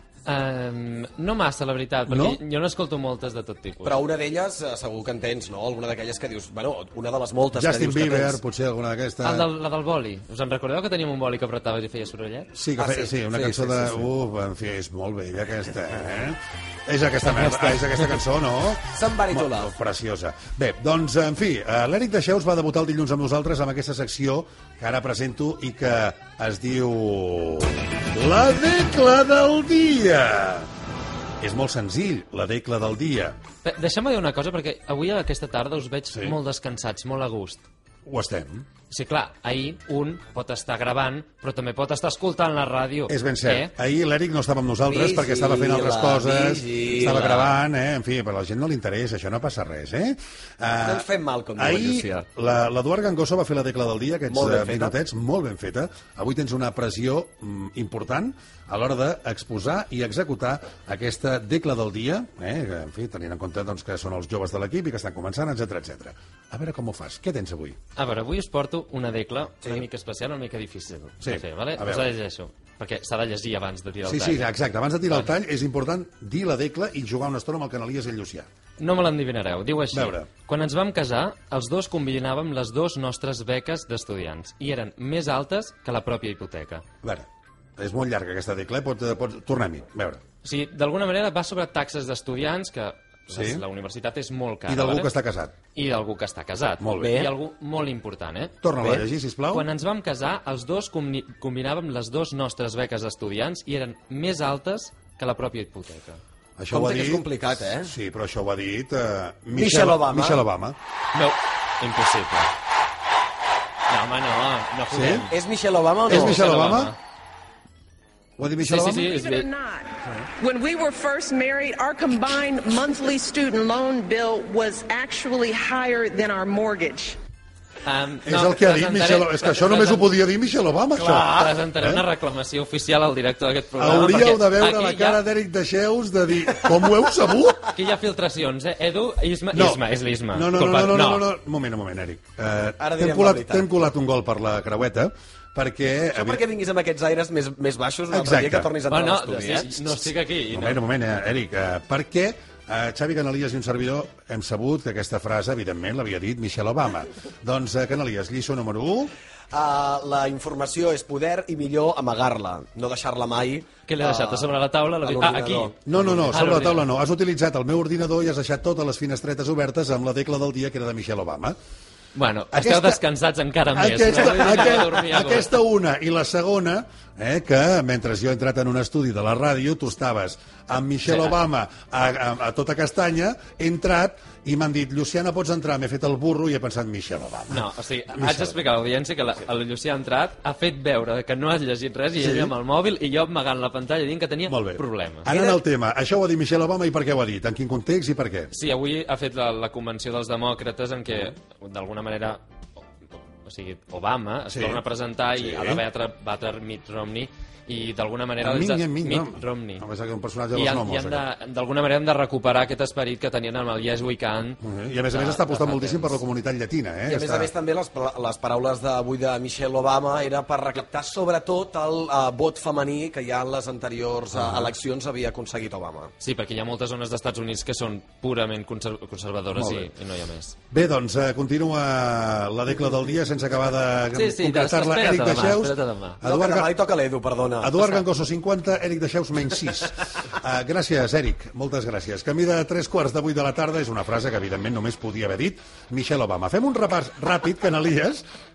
Um, no massa, la veritat, perquè no? jo no escolto moltes de tot tipus. Però una d'elles eh, segur que en tens, no? Alguna d'aquelles que dius... Bueno, una de les moltes Justin que dius Bieber, que tens. potser alguna d'aquestes... El del, la del boli. Us en recordeu que teníem un boli que apretaves i feia sorollet? Sí, que Ah, ah, sí, sí. sí, una Sí, sí, cançó sí, de... sí, sí. Uf, en fi, és molt vella aquesta, eh? És aquesta, aquesta. és aquesta cançó, no? Somebody to Molt- love. Preciosa. Bé, doncs, en fi, eh, l'Eric Deixeus va debutar el dilluns amb nosaltres amb aquesta secció que ara presento i que es diu... La Decla del Dia! És molt senzill, la Decla del Dia. Bé, Deixa'm dir una cosa, perquè avui a aquesta tarda us veig Sí. sí. molt descansats, molt a gust. Ho estem. Sí, clar, ahir un pot estar gravant, però també pot estar escoltant la ràdio. És ben cert. Eh? Eh? Ahir l'Eric no estava amb nosaltres Vigila, perquè estava fent altres coses, vigila. estava gravant, eh? en fi, però a la gent no li interessa, això no passa res. Eh? Uh, No ens fem mal, com diu la Ahir Llucia. la- l'Eduard Gangosa va fer la tecla del dia, aquests Molt ben eh, feta. minutets, molt ben feta. Avui tens una pressió mm, important a l'hora d'exposar i executar aquesta decla del dia, eh? que, en fi, tenint en compte doncs, que són els joves de l'equip i que estan començant, etc etc. A veure com ho fas. Què tens avui? A veure, avui us porto una decla una mica especial, una mica difícil Sí. de fer, vale? A Us la veure. llegeixo, perquè s'ha de llegir abans de tirar Sí, el sí, tall. exacte. Abans de tirar el tall, és important dir la decla i jugar una estona amb el Canalies i el Llucià. No me l'endivinareu, diu així. Veure. Quan ens vam casar, els dos combinàvem les dues nostres beques d'estudiants i eren més altes que la pròpia hipoteca. A veure, és molt llarga aquesta tecla, eh? pot, eh, pot... tornem-hi, a veure. O sigui, d'alguna manera va sobre taxes d'estudiants, que sí. Sí. la universitat és molt cara. I d'algú vale? que està casat. I d'algú que està casat. Molt bé. I algú molt important, eh? Torna-la a Bé. llegir, sisplau. Quan ens vam casar, els dos combi combinàvem les dues nostres beques d'estudiants i eren més altes que la pròpia hipoteca. Això Compte que és complicat, eh? Sí, però això ho ha dit... Eh... Michelle Obama. Michelle Obama. No, impossible. No, home, no, no podem. És Michelle Obama o no? És Michelle Obama? Obama. Ho ha dit Sí, Michelle sí, Obama? sí, és Believe bé. it or not, when we were first married, our combined monthly student loan bill was actually higher than our mortgage. Um, És el que ha dit Michelle Obama. És que això només ho podia dir Michelle Obama, això. Presentaré una reclamació oficial al director d'aquest programa. Hauríeu perquè de veure la aquí cara hi ha, d'Eric Deixeus de dir com ho heu sabut? Aquí hi ha filtracions, eh? Edu, Isma, Isma, és l'Isma. No, no, no, Culpa- no, no, no, no, un moment, un moment, Eric. Eh, Ara T'hem direm la colat, veritat. t'hem colat un gol per la creueta, perquè... Això perquè vinguis amb aquests aires més, més baixos un altre Exacte. dia que tornis a entrar Bueno, a l'estudi, eh? no, no estic aquí. Un No. moment, un moment, eh, Eric. Eh, per què eh, Xavi Canalies i un servidor hem sabut que aquesta frase, evidentment, l'havia dit Michelle Obama? doncs, eh, Canalies, lliçó número 1. Uh, la informació és poder i millor amagar-la, no deixar-la mai... Què l'he deixat? A sobre la taula? La... a Ah, aquí. l'ordinador. No, no, no, Ah, sobre la l'ordinador. taula no. Has utilitzat el meu ordinador i has deixat totes les finestretes obertes amb la tecla del dia que era de Michelle Obama. Bueno, Aquesta- esteu descansats encara més. Aquesta, Però vull dir, anava a aquesta, dormir a gust. aquesta una i la segona, eh, que mentre jo he entrat en un estudi de la ràdio, tu estaves amb Michelle Sí. Obama a, a, a tota castanya, he entrat i m'han dit, Luciana, pots entrar? M'he fet el burro i he pensat Michelle Obama. No, o sigui, haig d'explicar a l'audiència que la, el Llucià ha entrat, ha fet veure que no has llegit res i Sí. ell amb el mòbil i jo amagant la pantalla dient que tenia Molt bé. problemes. Anant al tema, això ho ha dit Michelle Obama i per què ho ha dit? En quin context i per què? Sí, avui ha fet la, la convenció dels demòcrates en què, d'alguna manera, o, o sigui, Obama es Sí. sí. torna a presentar Sí. i ha de batre, batre Mitt Romney i d'alguna manera... En des de- Ming, en Ming, Mitt no. Romney. Em pensava que era un personatge I dels eh? han, nomos, i han aquest. de- d'alguna manera hem de recuperar aquest esperit que tenien amb el Yes We Can. Mm-hmm. I a més a més de- està apostant de fa moltíssim per temps. la comunitat llatina, eh? I a més Està- a més també les, pla- les paraules d'avui de Michelle Obama era per recaptar sobretot el uh, vot femení que ja en les anteriors uh, Ah. eleccions havia aconseguit Obama. Sí, perquè hi ha moltes zones d'Estats Units que són purament conser conservadores Molt i, bé. i no hi ha més. Bé, doncs, eh, continua la decla del dia sense acabar de Sí, sí, concretar-la. espera't Eric demà, Deixeus, espera't demà. No, que Eduard, demà Ga- li toca a l'Edu, perdona. Eduard Gangoso, 50, Eric Deixeus, menys 6. Uh, gràcies, Eric, moltes gràcies. Camí de tres quarts de vuit de la tarda és una frase que, evidentment, només podia haver dit Michelle Obama. Fem un repàs ràpid, canalies.